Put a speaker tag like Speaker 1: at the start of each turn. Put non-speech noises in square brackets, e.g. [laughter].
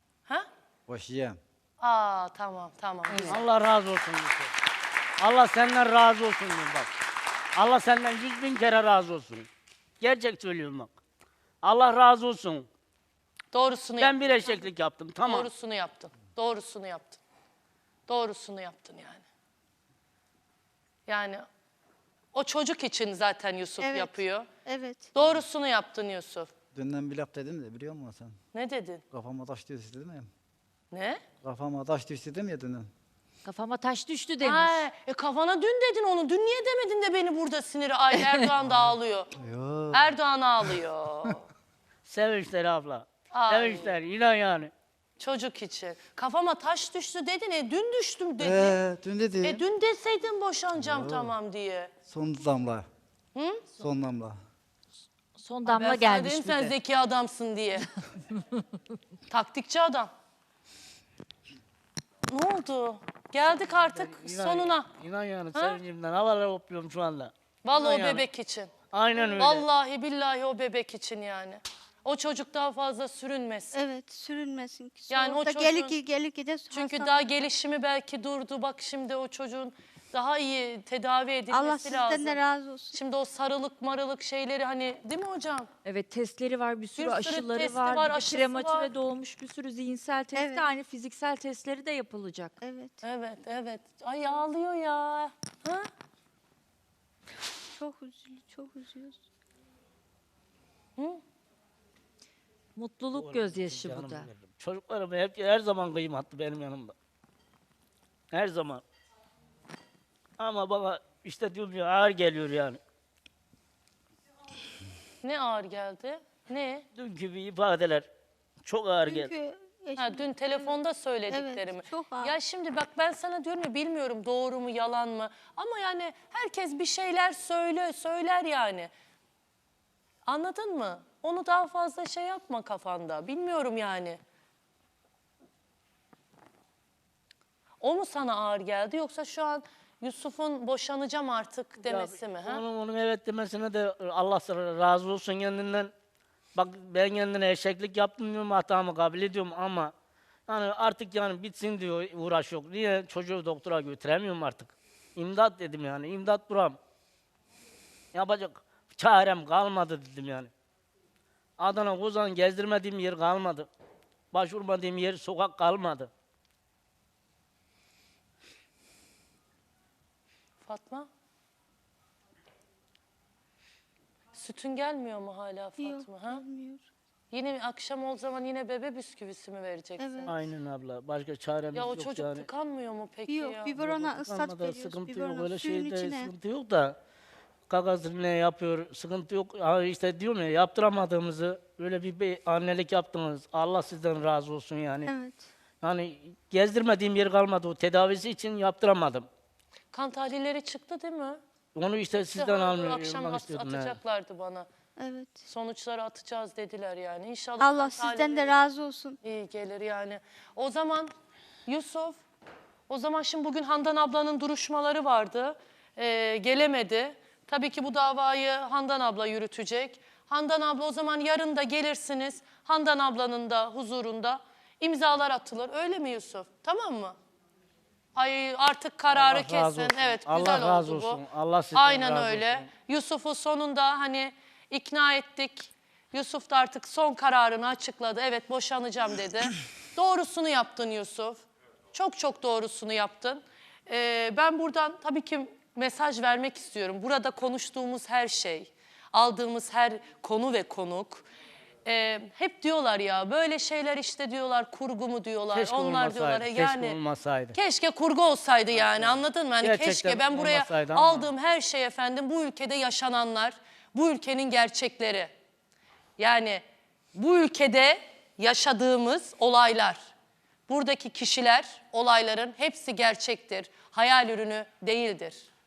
Speaker 1: Boşayacağım.
Speaker 2: Aa tamam tamam güzel.
Speaker 3: Allah razı olsun Yusuf. Allah senden razı olsun diyorum bak. Allah senden yüz bin kere razı olsun. Gerçek söylüyorum bak. Allah razı olsun.
Speaker 2: Doğrusunu
Speaker 3: Ben
Speaker 2: yaptın.
Speaker 3: bir eşeklik yaptım tamam.
Speaker 2: Doğrusunu yaptın. Doğrusunu yaptın. Doğrusunu yaptın yani. Yani o çocuk için zaten Yusuf
Speaker 4: Evet.
Speaker 2: yapıyor.
Speaker 4: Evet.
Speaker 2: Doğrusunu yaptın Yusuf.
Speaker 1: Dünden bir laf dedim de biliyor musun sen?
Speaker 2: Ne dedin?
Speaker 1: Kafama taş düştü dedim ya.
Speaker 2: Ne?
Speaker 1: Kafama taş düştü ya dünden.
Speaker 5: Kafama taş düştü demiş.
Speaker 2: Ha, e kafana dün dedin onu. Dün niye demedin de beni burada siniri? Ay [laughs] Erdoğan da ağlıyor.
Speaker 1: Yok.
Speaker 2: Erdoğan ağlıyor. [laughs]
Speaker 3: Sevinçler abla.
Speaker 2: Ay.
Speaker 3: Sevinçler inan yani.
Speaker 2: Çocuk için. Kafama taş düştü dedin. E dün düştüm dedin.
Speaker 1: Ee, dün dedi.
Speaker 2: E dün deseydin boşanacağım tamam diye.
Speaker 1: Son damla.
Speaker 2: Hı?
Speaker 1: Son damla.
Speaker 5: Son
Speaker 2: Ben
Speaker 5: damla
Speaker 2: sana
Speaker 5: gelmiş
Speaker 2: dedim
Speaker 5: bir
Speaker 2: sen zeki adamsın diye. [laughs] Taktikçi adam. Ne oldu? Geldik artık
Speaker 3: İnan-
Speaker 2: sonuna.
Speaker 3: İnan yani sevincimden havalara hopluyorum şu anda.
Speaker 2: Vallahi o
Speaker 3: İnan yani.
Speaker 2: bebek için.
Speaker 3: Aynen öyle.
Speaker 2: Vallahi billahi o bebek için yani. O çocuk daha fazla sürünmesin.
Speaker 4: Evet sürünmesin ki.
Speaker 2: Yani o
Speaker 4: Soğukta
Speaker 2: çocuğun-
Speaker 4: gelir ki gelir ki de
Speaker 2: Çünkü daha gelişimi belki durdu. Bak şimdi o çocuğun daha iyi tedavi edilmesi
Speaker 4: Allah
Speaker 2: lazım.
Speaker 4: sizden de razı olsun.
Speaker 2: Şimdi o sarılık marılık şeyleri hani değil mi hocam?
Speaker 5: Evet testleri var, bir sürü,
Speaker 2: sürü
Speaker 5: aşıları
Speaker 2: testi
Speaker 5: var,
Speaker 2: var,
Speaker 5: bir
Speaker 2: aşısı
Speaker 5: prematüre
Speaker 2: var.
Speaker 5: doğmuş bir sürü zihinsel testi,
Speaker 4: Evet.
Speaker 5: aynı fiziksel testleri de yapılacak.
Speaker 4: Evet.
Speaker 2: Evet evet. Ay ağlıyor ya. Ha?
Speaker 4: Çok üzülü, çok üzüyoruz.
Speaker 5: Mutluluk gözyaşı bu
Speaker 3: Canım
Speaker 5: da.
Speaker 3: Çocuklarım hep her zaman kıymetli benim yanımda. Her zaman. Ama bana işte diyorum ya ağır geliyor yani.
Speaker 2: Ne ağır geldi? Ne?
Speaker 3: Dünkü bir ifadeler çok ağır geldi.
Speaker 4: Çünkü eşim-
Speaker 2: Ha, dün telefonda söylediklerimi.
Speaker 4: Evet, çok ağır.
Speaker 2: Ya şimdi bak ben sana diyorum ya bilmiyorum doğru mu yalan mı. Ama yani herkes bir şeyler söyle söyler yani. Anladın mı? Onu daha fazla şey yapma kafanda. Bilmiyorum yani. O mu sana ağır geldi yoksa şu an Yusuf'un boşanacağım artık demesi mi? Ha?
Speaker 3: Onun, onun evet demesine de Allah razı olsun kendinden. Bak ben kendine eşeklik yaptım diyorum hatamı kabul ediyorum ama yani artık yani bitsin diyor uğraş yok. Niye çocuğu doktora götüremiyorum artık. İmdat dedim yani imdat buram. Yapacak çarem kalmadı dedim yani. Adana Kozan gezdirmediğim yer kalmadı. Başvurmadığım yer sokak kalmadı.
Speaker 2: Fatma? Sütün gelmiyor mu hala
Speaker 4: Yok,
Speaker 2: Fatma? Ha?
Speaker 4: bilmiyor.
Speaker 2: Yine akşam o zaman yine bebe bisküvisi mi vereceksin?
Speaker 4: Evet.
Speaker 3: Aynen abla. Başka çaremiz
Speaker 2: Ya o
Speaker 3: yok
Speaker 2: çocuk
Speaker 3: yani.
Speaker 2: tıkanmıyor mu peki
Speaker 4: Yok,
Speaker 2: ya?
Speaker 4: biberona
Speaker 3: Yok,
Speaker 4: ıslat
Speaker 3: tıkanmada
Speaker 4: veriyoruz.
Speaker 3: Sıkıntı yok
Speaker 4: Biberona
Speaker 3: öyle
Speaker 4: suyun
Speaker 3: şeyde
Speaker 4: içine.
Speaker 3: sıkıntı yok da kakasını ne yapıyor sıkıntı yok. Ha işte diyorum ya yaptıramadığımızı öyle bir, bir annelik yaptınız. Allah sizden razı olsun yani.
Speaker 4: Evet.
Speaker 3: Yani gezdirmediğim yer kalmadı o tedavisi için yaptıramadım.
Speaker 2: Kan tahlilleri çıktı değil mi?
Speaker 3: Onu işte sizden almıyorum.
Speaker 2: Akşam at-
Speaker 3: istiyordum, he.
Speaker 2: atacaklardı bana.
Speaker 4: Evet.
Speaker 2: Sonuçları atacağız dediler yani. İnşallah
Speaker 4: Allah
Speaker 2: kan
Speaker 4: sizden de razı olsun.
Speaker 2: iyi gelir yani. O zaman Yusuf, o zaman şimdi bugün Handan ablanın duruşmaları vardı. Ee, gelemedi. Tabii ki bu davayı Handan abla yürütecek. Handan abla o zaman yarın da gelirsiniz. Handan ablanın da huzurunda imzalar atılır. Öyle mi Yusuf? Tamam mı? Ay artık kararı
Speaker 3: Allah razı
Speaker 2: kesin.
Speaker 3: olsun.
Speaker 2: Evet
Speaker 3: Allah
Speaker 2: güzel
Speaker 3: razı
Speaker 2: oldu bu.
Speaker 3: olsun. Allah sizden
Speaker 2: Aynen
Speaker 3: razı
Speaker 2: öyle.
Speaker 3: olsun.
Speaker 2: Yusuf'u sonunda hani ikna ettik. Yusuf da artık son kararını açıkladı. Evet boşanacağım dedi. [coughs] Doğrusunu yaptın Yusuf. Çok çok doğrusunu yaptın. Ee, ben buradan tabii ki mesaj vermek istiyorum. Burada konuştuğumuz her şey, aldığımız her konu ve konuk. Ee, hep diyorlar ya böyle şeyler işte diyorlar kurgu mu diyorlar.
Speaker 3: Keşke
Speaker 2: Onlar
Speaker 3: olmasaydı,
Speaker 2: diyorlar
Speaker 3: keşke
Speaker 2: yani
Speaker 3: olmasaydı.
Speaker 2: Keşke kurgu olsaydı yani anladın mı? Hani
Speaker 3: Gerçekten
Speaker 2: keşke ben buraya
Speaker 3: olmasaydı ama.
Speaker 2: aldığım her şey efendim bu ülkede yaşananlar, bu ülkenin gerçekleri. Yani bu ülkede yaşadığımız olaylar, buradaki kişiler, olayların hepsi gerçektir. Hayal ürünü değildir.